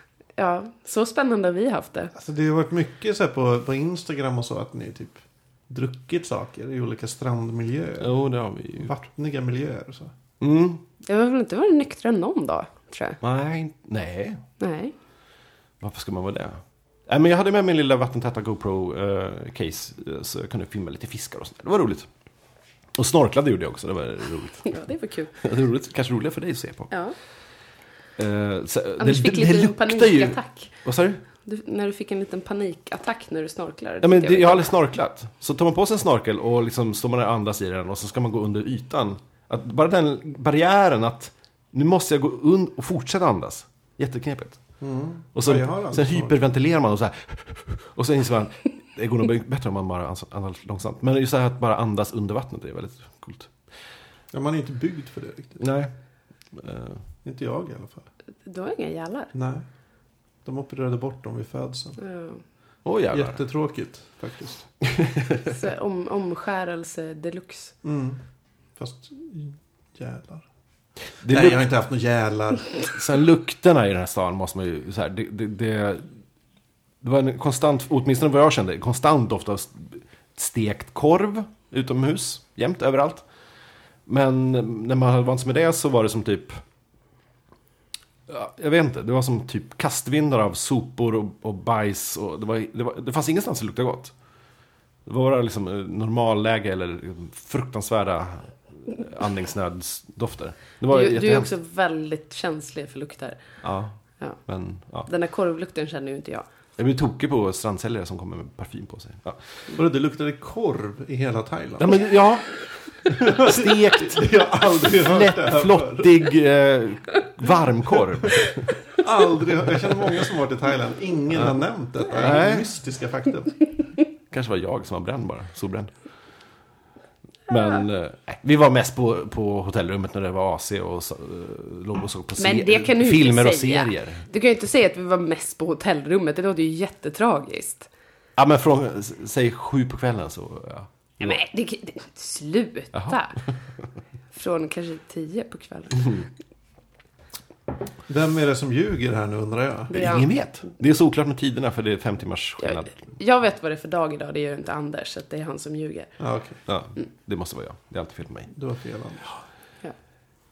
ja. så spännande har vi haft det. Alltså, det har varit mycket så här på, på Instagram och så att ni typ druckit saker i olika strandmiljöer. Jo, det har vi ju. Vattniga miljöer. Så. Mm. Jag har väl inte varit nyktrare någon dag, tror jag. Nej, nej. Nej. Varför ska man vara det? Nej, men jag hade med mig lilla vattentäta GoPro-case. eh, så jag kunde filma lite fiskar och sånt. där. Det var roligt. Och snorklade gjorde jag också. Det var roligt. Ja, det var kul. det var roligt. Kanske roligare för dig att se på. Ja. Eh, så, det, Anders fick det, lite det en luktar ju... panikattack. Vad sa du? Du, när du fick en liten panikattack när du snorklade. Ja, men tyckte det, jag var har aldrig snorklat. Så tar man på sig en snorkel och liksom står man där och andas i den och så ska man gå under ytan. Att bara den barriären att nu måste jag gå under och fortsätta andas. Jätteknepigt. Och Mm. Ja, jag har så, aldrig sen snorklat. hyperventilerar man och så här. Och sen inser man det går nog bättre om man bara ans- andas långsamt. Men just det här att bara andas under vattnet är väldigt coolt. Ja, man är inte byggd för det riktigt. Nej. Eh, Inte jag i alla fall. kul. Du har inga gälar. Nej. De opererade bort dem vid födseln. Ja. Åh jävlar. Jättetråkigt faktiskt. Så Om, omskärelse deluxe. Mm. Fast jälar. Det Nej, luk- jag har inte haft några jälar. Sen lukterna i den här stan måste man ju så här, det, det, det, det var en konstant, åtminstone vad jag kände, konstant doft av stekt korv utomhus, jämt överallt. Men när man hade vant sig med det så var det som typ, ja, jag vet inte, det var som typ kastvindar av sopor och, och bajs och det, var, det, var, det fanns ingenstans det luktade gott. Det var bara liksom eh, normalläge eller eh, fruktansvärda eh, andningsnödsdofter. Det var Du, du är jättehemskt. också väldigt känslig för lukter. Ja. Ja. Men ja. Den där korvlukten känner ju inte jag. Jag blir tokig på strandsäljare som kommer med parfym på sig. Ja, Vadå, det luktade korv i hela Thailand? ja men ja. Stekt, Jag har aldrig hört det här lätt, förr. flottig eh, varmkorv. Aldrig hört. Jag känner många som varit i Thailand. Ingen har nämnt detta. Det är Nej. mystiska faktum. Kanske var jag som var bränd bara, solbränd. Men eh, vi var mest på, på hotellrummet när det var AC och så, eh, låg och såg på Men se- det kan du ju filmer och inte säga. serier. Du kan ju inte säga att vi var mest på hotellrummet. Det låter ju jättetragiskt. Ja, men från, s- säg sju på kvällen så... Ja. Nej, men det, kan- det, sluta. Från kanske tio på kvällen. Mm. Vem är det som ljuger här nu undrar jag? Ja. Ingen vet. Det är så oklart med tiderna för det är fem timmars Jag, skillnad. jag vet vad det är för dag idag, det gör inte Anders. Så att det är han som ljuger. Ja, okej. Ja, det måste vara jag. Det är alltid fel på mig. Du har fel Anders.